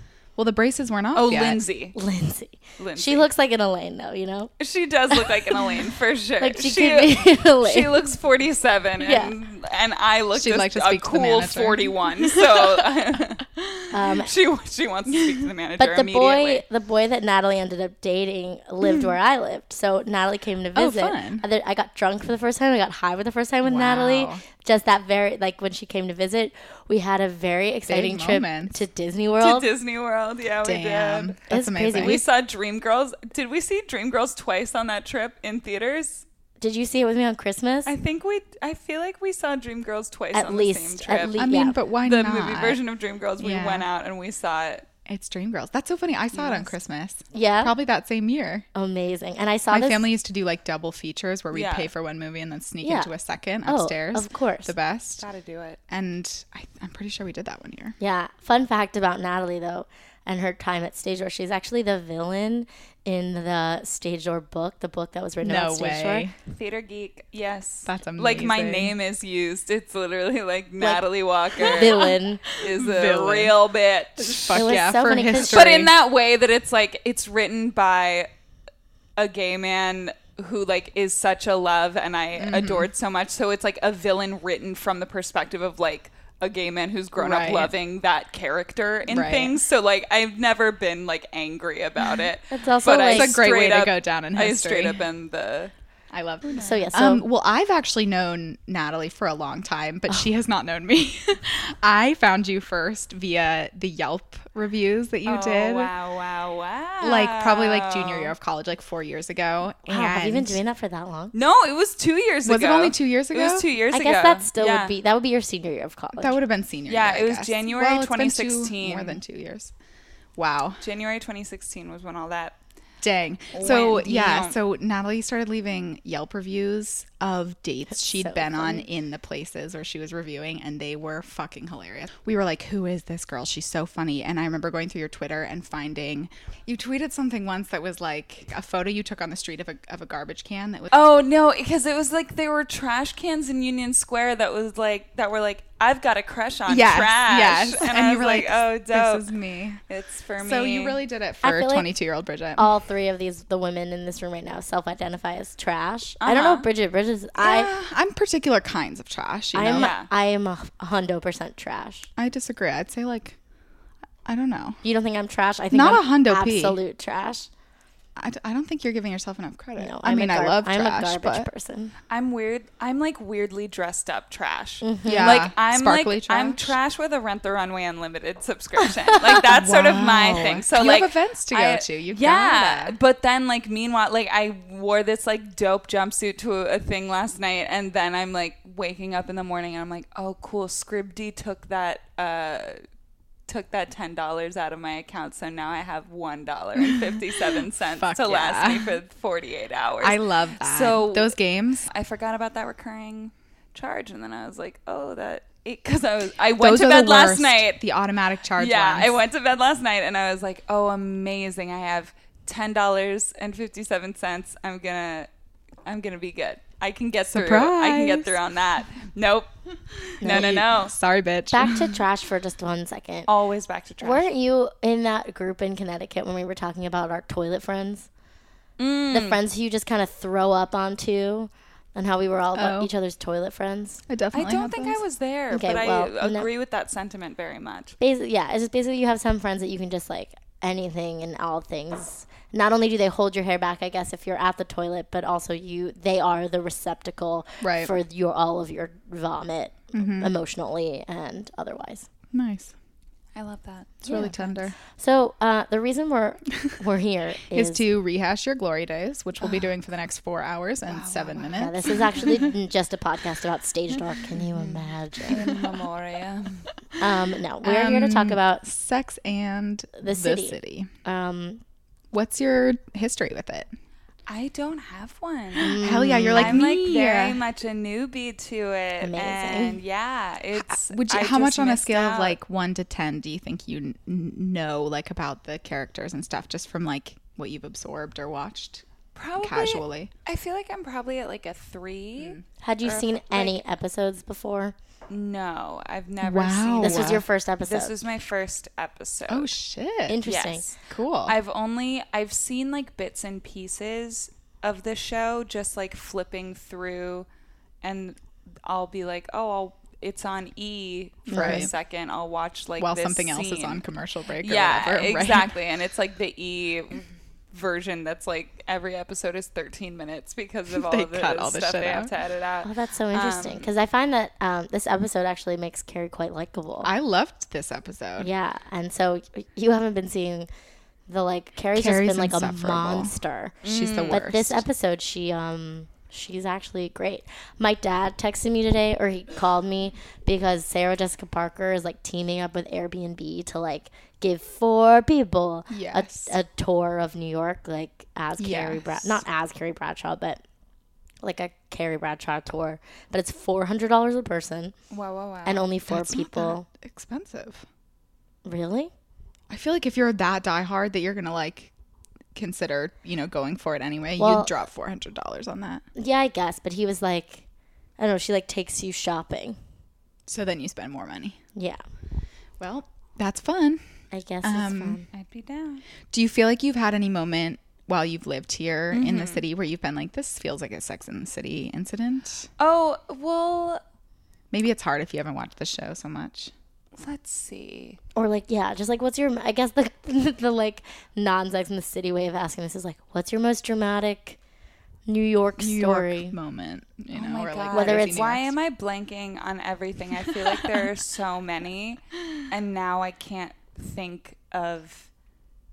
Well, the braces weren't off. Oh, yet. Lindsay. Lindsay. Lindsay. She looks like an Elaine, though, you know? She does look like an Elaine for sure. Like, she could be an Elaine. she looks 47 Yeah. and and I look She'd just like to a speak to the cool manager. 41. So Um, she she wants to speak to the manager but the immediately. boy, the boy that Natalie ended up dating lived where I lived. So Natalie came to Oh, visit. fun. And then I got drunk for the first time. I got high for the first time with Natalie. Wow. Just that very, like when she came to visit, we had a very exciting trip moments. to Disney to World. Disney World. Yeah, we Damn. did. That's It's crazy. amazing. We saw Dreamgirls. Did we see Dreamgirls twice on that trip in theaters? Did you see it with me on Christmas? I think we. I feel like we saw Dreamgirls twice At on the same least- trip. at least- I mean, Yeah. but why the not? movie version of Dreamgirls. We Yeah. went out and we saw it. It's Dreamgirls. That's so funny. I saw it on Christmas. yeah. Probably that same year. Amazing. And I saw My this. family used to do like double features where we'd Yeah. pay for one movie and then sneak Yeah. into a second Oh, upstairs. of course. The best. Gotta do it. And I, I'm pretty sure we did that one year. Yeah. Fun fact about Natalie though, and her time at Stage Door, she's actually the villain in the Stage Door book, the book that was written about No Stage way. Door. Theater geek. Yes. That's Like my amazing. name is used. It's literally like, Natalie Walker Villain. is a Villain. real bitch. Fuck It was yeah, so for funny 'cause- history. But in that way that it's like it's written by a gay man who like is such a love and I Mm-hmm. adored so much. So it's like a villain written from the perspective of like a gay man who's grown Right. up loving that character in Right. things. So like I've never been like angry about it. It's also, like- It's a great way straight to up- go down in I straight history. up am the I love it. So yeah, so um, well, I've actually known Natalie for a long time, Oh. but she has not known me. I found you first via the Yelp reviews that you did. Oh, wow, wow, wow. Like probably like junior year of college, like four years ago. wow, have you been And- doing that for that long? No, it was two years Was it ago. only two years It ago? was two years I ago. guess that still Yeah. would be that would be your senior year of college. That would have been senior. Yeah, year, it I was guys. January Well, it's been two- 2016. more than two years. Wow, January 2016 was when all that dang. So When- yeah, yeah. so Natalie started leaving Yelp reviews of dates she'd been on in the places where she was reviewing, and they were fucking hilarious. We were like, "Who is this girl? She's so funny." And I remember going through your Twitter and finding you tweeted something once that was like a photo you took on the street of a of a garbage can that was. Oh no, because it was like they were trash cans in Union Square that was like that were like I've got a crush on Yes, trash. yes. and, And I you was were like, like, oh this dope, is me. It's for me. So you really did it for I feel like twenty two year old Bridget. all three of these the women in this room right now self-identify as trash. I Uh-huh. don't know, Bridget. Bridget's I Uh, I'm particular kinds of trash. You I am know? Yeah. I am a hundo percent trash. I disagree. I'd say like, I don't know. You don't think I'm trash? I think Not I'm a hundo P. absolute trash. I, d- I don't think you're giving yourself enough credit. No, I I'm a mean, I gar- love I'm trash, a garbage but person. I'm weird. I'm like weirdly dressed up trash. yeah, Like I'm sparkly like trash. I'm trash with a Rent the Runway unlimited subscription. like that's sort of my Wow. thing. So You have like events to go to. You yeah, gotta. but then like meanwhile, like I wore this like dope jumpsuit to a, a thing last night, and then I'm like waking up in the morning, and I'm like, oh cool, Scribd took that. uh Took that ten dollars out of my account, so now I have one dollar and fifty seven cents to Fuck last yeah. me for forty eight hours. I love that. So those games. I forgot about that recurring charge, and then I was like, oh, that because I was I went those to are bed the last worst, night. The automatic charge. yeah, ones. I went to bed last night, and I was like, oh, amazing! I have ten dollars and fifty seven cents. I'm gonna, I'm gonna be good. I can get through. I can Surprise. get through on that. Nope. no, no, no. Sorry, bitch. Back to trash for just one second. Always back to Oh, trash. Weren't you in that group in Connecticut when we were talking about our toilet friends? Mm. The friends who you just kind of throw up onto, and how we were all about Oh. each other's toilet friends. I I definitely. don't had think those. I was there, Okay, but well, I no. agree with that sentiment very much. Basically, yeah, it's just basically you have some friends that you can just like anything and all things. Not only do they hold your hair back, I guess, if you're at the toilet, but also you they are the receptacle Right. Mm-hmm. for your all of your vomit, emotionally and otherwise. Nice. I love that. It's really tender. So uh, the reason we're we're here is, Is to rehash your glory days, which we'll be doing for the next four hours and seven Yeah, minutes. this is actually just a podcast about stage door. Can you imagine? Memoriam. Um, no, we're here to talk Um, about Sex and the city. city. um, What's your history with it? I don't have one. Hell yeah, you're like Mm, I'm like me. very much a newbie to it. Amazing. And yeah, it's Would you, I how much just on a missed scale out. of like one to ten do you think you n- know like about the characters and stuff just from like what you've absorbed or watched? Probably casually? Mm. I feel like I'm probably at like a three. Had uh, you seen any episodes before? No, I've never Wow. seen. This was uh, your first episode. This was my first episode. Oh shit! interesting. Yes. cool. I've only I've seen like bits and pieces of the show, just like flipping through, and I'll be like, oh, I'll, it's on E for Right. a second. I'll watch like While this something else is scene. on commercial break. Or Yeah, whatever, right? exactly. And it's like the E version that's like every episode is 13 minutes because of all They of the cut all the stuff shit they out. have to edit out. Oh, that's so interesting because I find that um, this episode actually makes Carrie quite likable. I loved this episode. Yeah, and so y- you haven't been seeing the like Carrie's, Carrie's just been like a insufferable. monster. She's the worst. But this episode, she um she's actually great. My dad texted me today, or he called me because Sarah Jessica Parker is like teaming up with Airbnb to like give four people Yes. a, a tour of New York, like as Carrie Brad, Yes. not as Carrie Bradshaw, but like a Carrie Bradshaw tour. But it's four hundred dollars a person Wow, wow, wow. and only four That's not people. that expensive. Really? I feel like if you're that diehard that you're gonna like consider, you know, going for it anyway, Well- you'd drop four hundred dollars on that. Yeah, I guess. But he was like, I don't know. She like takes you shopping. So then you spend more money. Yeah, Well, that's fun. I guess Um, it's fun. I'd be down. Do you feel like you've had any moment while you've lived here in Mm-hmm. the city where you've been like, this feels like a Sex in the City incident? Oh, well, Maybe it's hard if you haven't watched the show so much. let's see. Or like, yeah, just like, what's your? I guess the the like non-sex in the city way of asking this is like, what's your most dramatic New York story? York moment, you know, Oh my or God. like Whether crazy it's- New why York. am I blanking on everything? I feel like there are so many, and now I can't think of